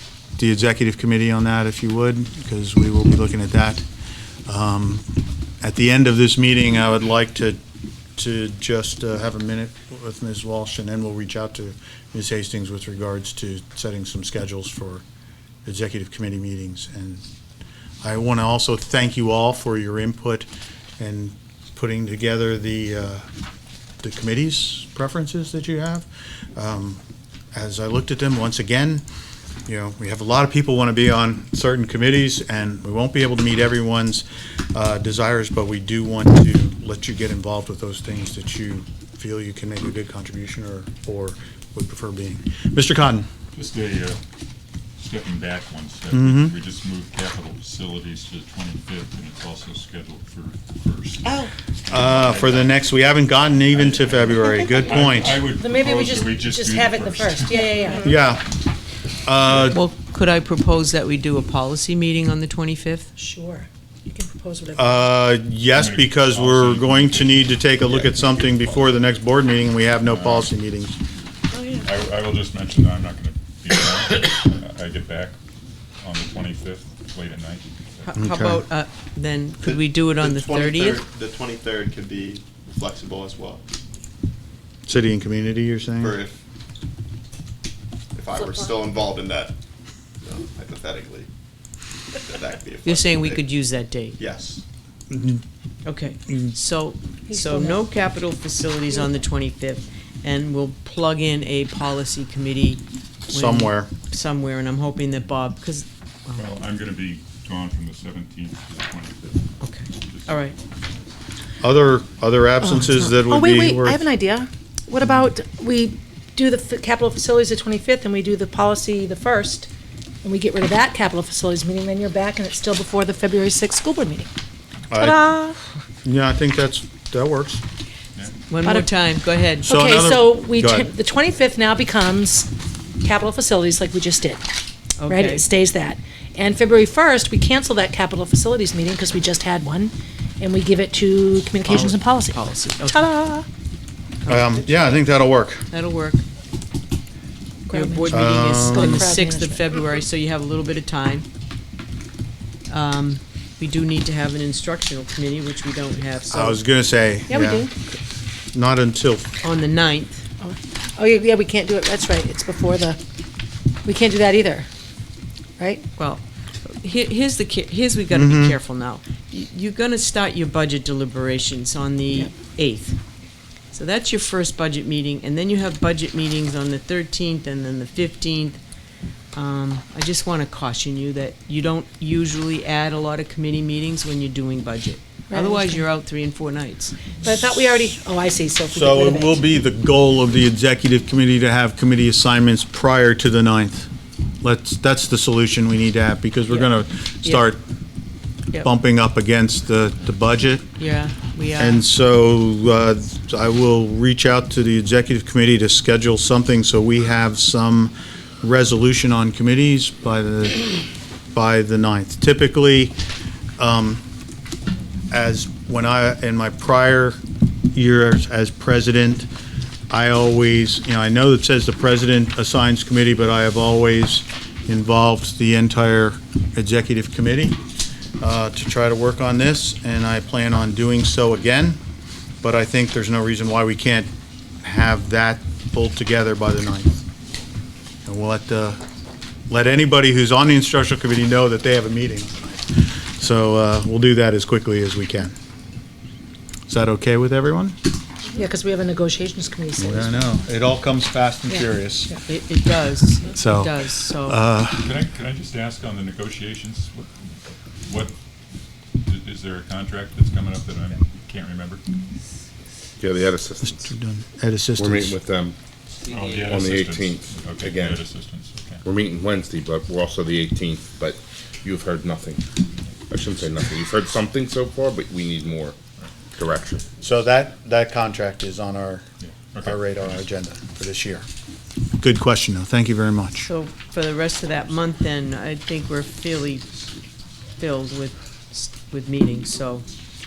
the executive committee on that, if you would, because we will be looking at that. Um, At the end of this meeting, I would like to, to just uh, have a minute with Ms. Walsh, and then we'll reach out to Ms. Hastings with regards to setting some schedules for executive committee meetings. And I want to also thank you all for your input and putting together the, uh, the committee's preferences that you have. Um, As I looked at them, once again, you know, we have a lot of people want to be on certain committees, and we won't be able to meet everyone's uh, desires, but we do want to let you get involved with those things that you feel you can make a good contribution or, or would prefer being. Mr. Cotton? Just a, uh, stepping back one step, Mhm. we just moved capital facilities to the 25th, and it's also scheduled for the first. Oh, Uh, For the next, we haven't gotten even to February. Good I- point. I would then maybe we propose just, that we just do have it the first. Yeah, yeah, yeah. Yeah. Uh, Well, could I propose that we do a policy meeting on the 25th? Sure. You can propose whatever. Uh, Yes, because we're going to need to take a look at something before the next board meeting, and we have no policy meetings. Oh, yeah. I, I will just mention that I'm not going to be around. I get back on the 25th, late at night. Oh. How Okay. how about, uh, then, could we do it on the 30th? 23rd The twenty-third could be flexible as well, City and community, you're for saying? if, if I were still involved in that, you know, hypothetically, that that could be a You're saying we flexible could date. use that date? Yes, Okay, Mm. so, He's so still no capital facilities on the 25th, and we'll plug in a policy committee. when- Somewhere. Somewhere, and I'm hoping that Bob, because, Well, I'm going to be gone from the 17th to the 25th. okay, all right. Other, other absences that Oh, would wait, be wait, I worth, have an idea. What about we do the f- capital facilities the 25th and we do the policy the 1st? And we get rid of that capital facilities meeting, then you're back and it's still before the February 6th school board meeting. I- Ta-da! yeah, I think that's, that works. One But more if- time, go ahead. So Okay, another- so we, Go ta- ahead. the 25th now becomes capital facilities like we just did, right? Okay. It stays that. And February 1st, we cancel that capital facilities meeting because we just had one and we give it to communications and policy. Policy, okay, Ta-da! Oh, Um, Yeah, I think that'll work. that'll work. Your Crowd board management. meeting is Um, on the Crowd 6th of management. February, so you have a little bit of time. Um, We do need to have an instructional committee, which we don't have, I so, was gonna say. Oh. Yeah, we do. Not until, on the 9th. Oh, yeah, yeah, we can't do it, that's right, it's before the, we can't do that either, right? Well, here, here's the, ca- here's, we gotta Mm-hmm. be careful now. You- You're gonna start your budget deliberations on the Yep. 8th. So that's your first budget meeting, and then you have budget meetings on the 13th and then the 15th. Um, I just wanna caution you that you don't usually add a lot of committee meetings when you're doing budget. Right, I Otherwise, understand. you're out three and four nights. But I thought we already, oh, I see, so if we so get rid it of will it. be the goal of the executive committee to have committee assignments prior to the 9th. Let's, that's the solution we need to have, because we're Yeah. gonna Yeah. start Yep. bumping up against the, the budget. Yeah, we are. And so uh, I will reach out to the executive committee to schedule something so we have some resolution on committees by the, by the 9th. Typically, um, as when I, in my prior years as president, I always, you know, I know it says the president assigns committee, but I have always involved the entire executive committee uh, to try to work on this, and I plan on doing so again. But I think there's no reason why we can't have that pulled together by the 9th. And we'll let, uh, let anybody who's on the instructional committee know that they have a meeting. So uh, we'll do that as quickly as we can. Is that okay with everyone? Yeah, because we have a negotiations committee, so it's- know. It all comes fast and Yeah. furious. It, it does, it So, uh, does, so. Can I, can I just ask on the negotiations, what- what, i- is there a contract that's coming up that I can't remember? Yeah, the Ed assistants. Mr. Dunn, Ed We're meeting Assistance. with um, them. Oh, yeah, On the assistance. 18th, Okay, again. debt assistance, okay. We're meeting Wednesday, but we're also the 18th, but you've heard nothing. I shouldn't say nothing. You've heard something so far, but we need more direction. So that, that contract is on our, Okay. our radar agenda for this year. Good question, though. Thank you very much. So for the rest of that month, then, I think we're fairly filled with, s- with meetings, so